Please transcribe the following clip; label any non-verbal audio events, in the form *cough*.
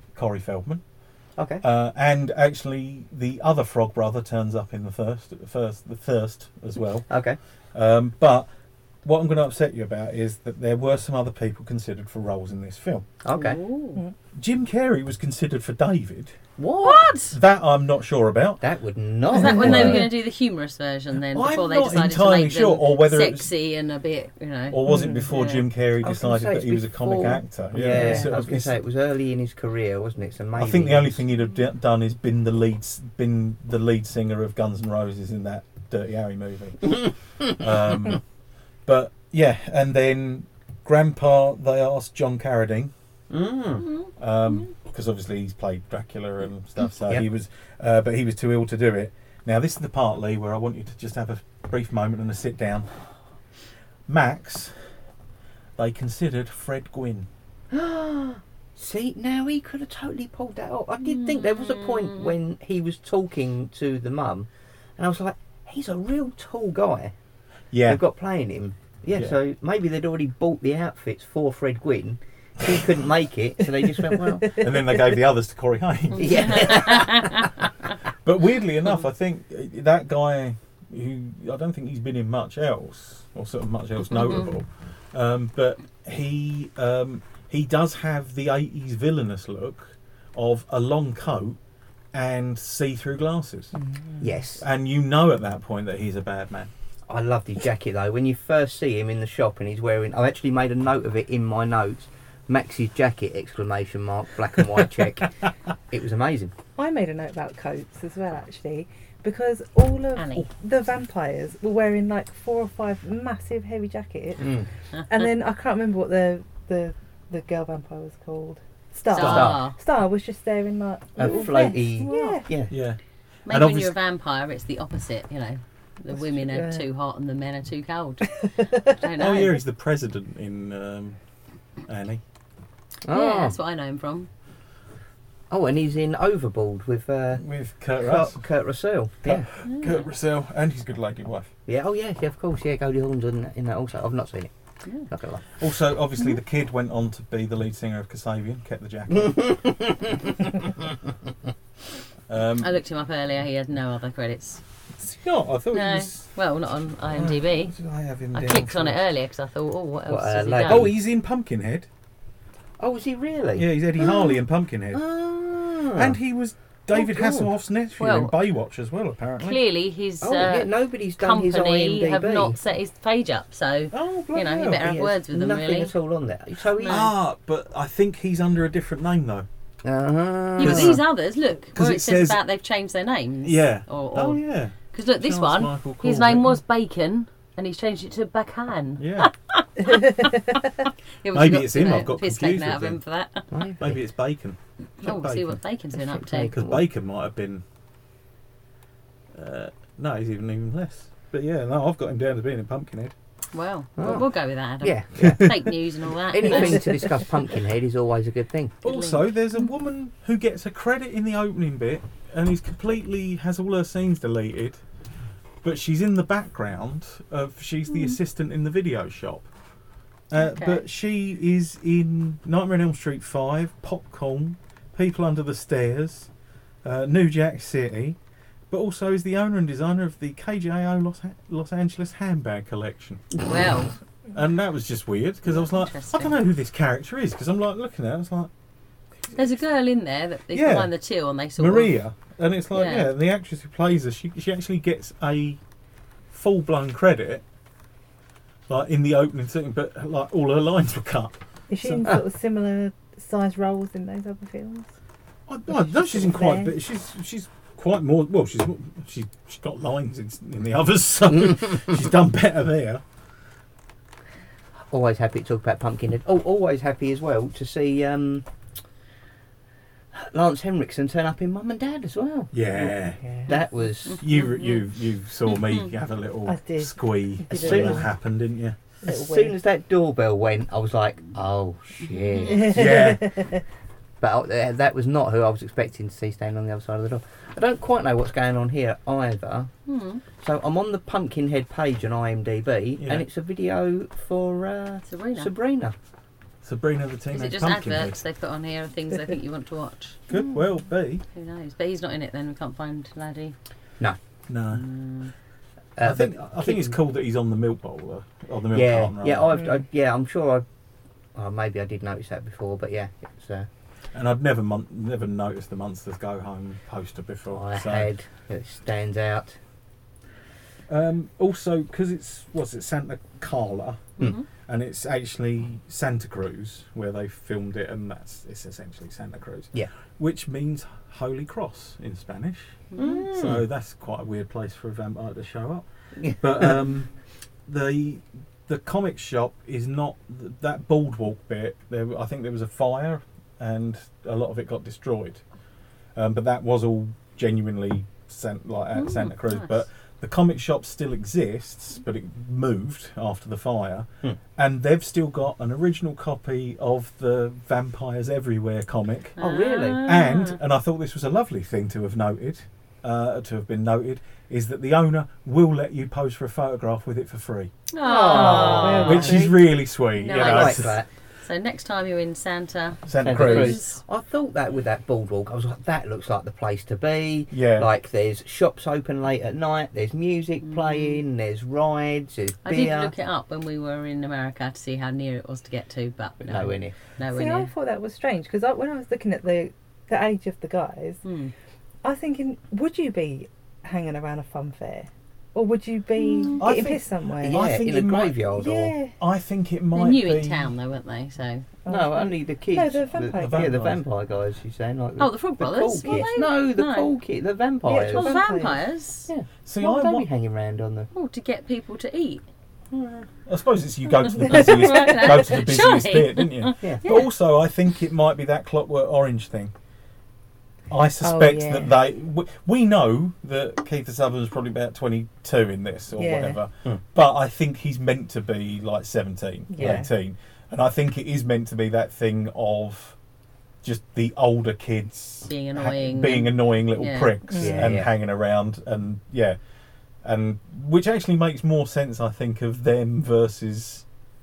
Corey Feldman. Okay. Uh, and actually, the other Frog Brother turns up in the Thirst, first the Thirst as *laughs* well. Okay. Um, but what I'm going to upset you about is that there were some other people considered for roles in this film. Okay. Hmm. Ooh. Jim Carrey was considered for David. What? That I'm not sure about. That would not. Is that when they were Wow. work. going to do the humorous version then? I'm Before they not decided entirely to make sure, them or whether it's- sexy and a bit, you know. Or *laughs* was it Mm, before yeah. Jim Carrey I was decided gonna say that it's he was a comic before- actor? Yeah, it's sort I was of- going to say it's- it was early in his career, wasn't it? So maybe I think the only he's- thing he'd have d- done is been the lead, s- been the lead singer of Guns N' Roses in that Dirty Harry movie. *laughs* um, but yeah, and then Grandpa, they asked John Carradine Mm. *gasps* Um, because obviously he's played Dracula and stuff. So Yep. he was, uh, but he was too ill to do it. Now this is the part, Lee, where I want you to just have a brief moment and a sit down. Max, they considered Fred Gwynn. See, now he could have totally pulled that off. I did think there was a point Mm. when he was talking to the mum, and I was like, he's a real tall guy Yeah, they've got playing him. Yeah, Yeah. so maybe they'd already bought the outfits for Fred Gwynn. He couldn't make it, so they just went, *laughs* well, and then they gave the others to Corey *laughs* Haim. yeah. But weirdly enough, I think uh, that guy who I don't think he's been in much else, or sort of much else notable. Um, but he um, he does have the '80s villainous look of a long coat and see-through glasses, yes. and you know at that point that he's a bad man. I loved his jacket though. When you first see him in the shop and he's wearing, I've actually made a note of it in my notes. Max's jacket! Exclamation mark! Black and white *laughs* check. it was amazing. I made a note about coats as well, actually, because all of Annie. the vampires were wearing like four or five massive heavy jackets, Mm. Uh-huh. and then I can't remember what the the the girl vampire was called. Star. Star, Star. was just there in like A little floaty- vest. Yeah. Yeah. Yeah, And Maybe when you're obvious- a vampire, it's the opposite, you know. The That's women true, are yeah. too hot and the men are too *laughs* cold. I don't know. oh yeah, he's the president in um, Annie. Ah. Yeah, Oh. that's what I know him from. oh, and he's in Overboard with uh, with Kurt Kurt, Russell. Kurt Russell. Yeah. Kurt Russell and his good-lady wife. Yeah. Oh yeah. Yeah. Of course. Yeah. Goldie Hawn's in, in that also. I've not seen it. Not gonna lie. Also, obviously, the kid went on to be the lead singer of Kasabian, kept the *laughs* jacket. *laughs* um, I looked him up earlier. He had no other credits. it's not. I thought No. he was. Well, not on Oh, IMDb. what did I have him I down clicked on for? it earlier because I thought, oh, what else What, uh, has he like- done? Oh, he's in Pumpkinhead. Oh, is he really? Yeah, he's Eddie Oh. Harley in Pumpkinhead, Ah. and he was David Oh, God. Hasselhoff's nephew in Well- Baywatch as well, apparently. Clearly, his Oh, uh, yeah, nobody's done his company IMDb. have not set his page up, so Oh, bloody you know, he hell. better have He has words with them, nothing really. at all on there. So he's. No. Ah, but I think he's under a different name though. Ah. Yeah, but Cause- these others, look, 'cause where it it says says- about they've changed their names. Yeah. Or, Oh yeah. Because look, this Charles one, Michael his Corbett. name was Bacon, and he's changed it to Bacan. *laughs* Yeah. Yeah, Maybe we've it's you him, know, I've got piss confused taken with out of him him. for that. Maybe. Maybe it's Bacon. Oh, *laughs* we'll see what Bacon's been up to. Bacon. Because Bacon might have been. Uh, no, he's even even less. But yeah, no, I've got him down to being in Pumpkinhead. Well, Oh. we'll, we'll go with that. Adam. Yeah. yeah. *laughs* Fake news and all that. Anything to discuss Pumpkinhead is always a good thing. Also, there's a woman who gets a credit in the opening bit and is completely has all her scenes deleted, but she's in the background of she's the assistant in the video shop. Uh, Hmm. Okay. But she is in Nightmare on Elm Street 5, Popcorn, People Under the Stairs, uh, New Jack City, but also is the owner and designer of the KJO Los, Los Angeles handbag collection. Well, And that was just weird because I was like, I don't Interesting. know who this character is because I'm like looking at it, I was like, there's a girl in there that is Yeah. behind the till, and they sort of. Maria, and it's like yeah. Yeah. the actress who plays her, she she actually gets a full blown credit, like in the opening scene, but like all her lines were cut. Is she So- *laughs* in sort of similar size roles in those other films? I, I know she's in quite, but she's she's quite more. Well, she's she's she's got lines in, in the *laughs* others, so she's done better there. Always happy to talk about Pumpkinhead. Oh, always happy as well to see um, Lance Henriksen turn up in Mum and Dad as well. Yeah. Yeah. That was You you you saw me have a little I did. squee I as did. soon as it happened, didn't you? as Little soon wig. *laughs* as that doorbell went, I was like, oh shit. Yeah. But I, that was not who I was expecting to see standing on the other side of the door. I don't quite know what's going on here either. Hmm. So I'm on the Pumpkinhead page on IMDb, Yeah. and it's a video for uh, Sabrina. Sabrina. Sabrina the Teenage Is it just Pumpkin. adverts they've put on here of things they think you want to watch? Could well be. Who knows? But he's not in it then, we can't find Laddie. Mm. Hmm. No. Uh, I think but I think it's Kitten- cool that he's on the milk bowl though, or the milk yeah, carton. yeah, rather. I've, I, yeah. I'm sure I, oh, maybe I did notice that before, but yeah, it's. Uh, and I'd never mon- never noticed the monsters go home poster before. I so. had it stands out. Um, also, because it's what's it Santa Carla, Hmm. Mhm. and it's actually Santa Cruz where they filmed it, and that's it's essentially Santa Cruz. Yeah. which means Holy Cross in Spanish. Mhm. Hmm. So that's quite a weird place for a vampire to show up. Yeah. *laughs* But um, the the comic shop is not th- that boardwalk bit. There, I think there was a fire, and a lot of it got destroyed. Um, but that was all genuinely sent like at Mm, Uh, Santa Cruz. nice. But the comic shop still exists, but it moved after the fire, Hmm. and they've still got an original copy of the Vampires Everywhere comic. Oh, really? Ah. And and I thought this was a lovely thing to have noted, uh, to have been noted, is that the owner will let you pose for a photograph with it for free, Oh. Oh, which is Nice. really sweet. No, you know, I Nice. like it's- that. So next time you're in Santa Santa Santa Cruz. Cruz. I thought that with that boardwalk, I was like, that looks like the place to be. Yeah. Like there's shops open late at night, there's music Mm. playing, there's rides, there's I did beer. look it up when we were in America to see how near it was to get to, but but no, nowhere near. nowhere See, I near. thought that was strange because I, when I was looking at the the age of the guys, Hmm. I was thinking, would you be hanging around a fun fair, or would you be Mm. I getting think- pissed somewhere? Yeah, think in a it might- graveyard or Yeah. I think it They're might new be in town though, weren't they? So Oh, no, only the kids. No, the vampire yeah, the guys. vampire guys. You're saying like Oh, the Frog Brothers, cool were kids. they? No, the No. cool kid, the Yeah, vampires. sure. oh, vampires. Yeah. See, Why I, would they wa- be hanging around on the? Oh, to get people to eat. I suppose it's you go to the *laughs* busiest, go to the busiest Surely. bit, didn't you? Yeah. But also, I think it might be that Clockwork Orange thing. I suspect Oh, yeah. that they. We, we know that Keith Sutherland's probably about 22 in this or Yeah. whatever, Hmm. but I think he's meant to be like 17, Yeah. 18. And I think it is meant to be that thing of just the older kids Being annoying being and- annoying little Yeah. pricks Yeah, and yeah. hanging around and yeah. And which actually makes more sense, I think, of them versus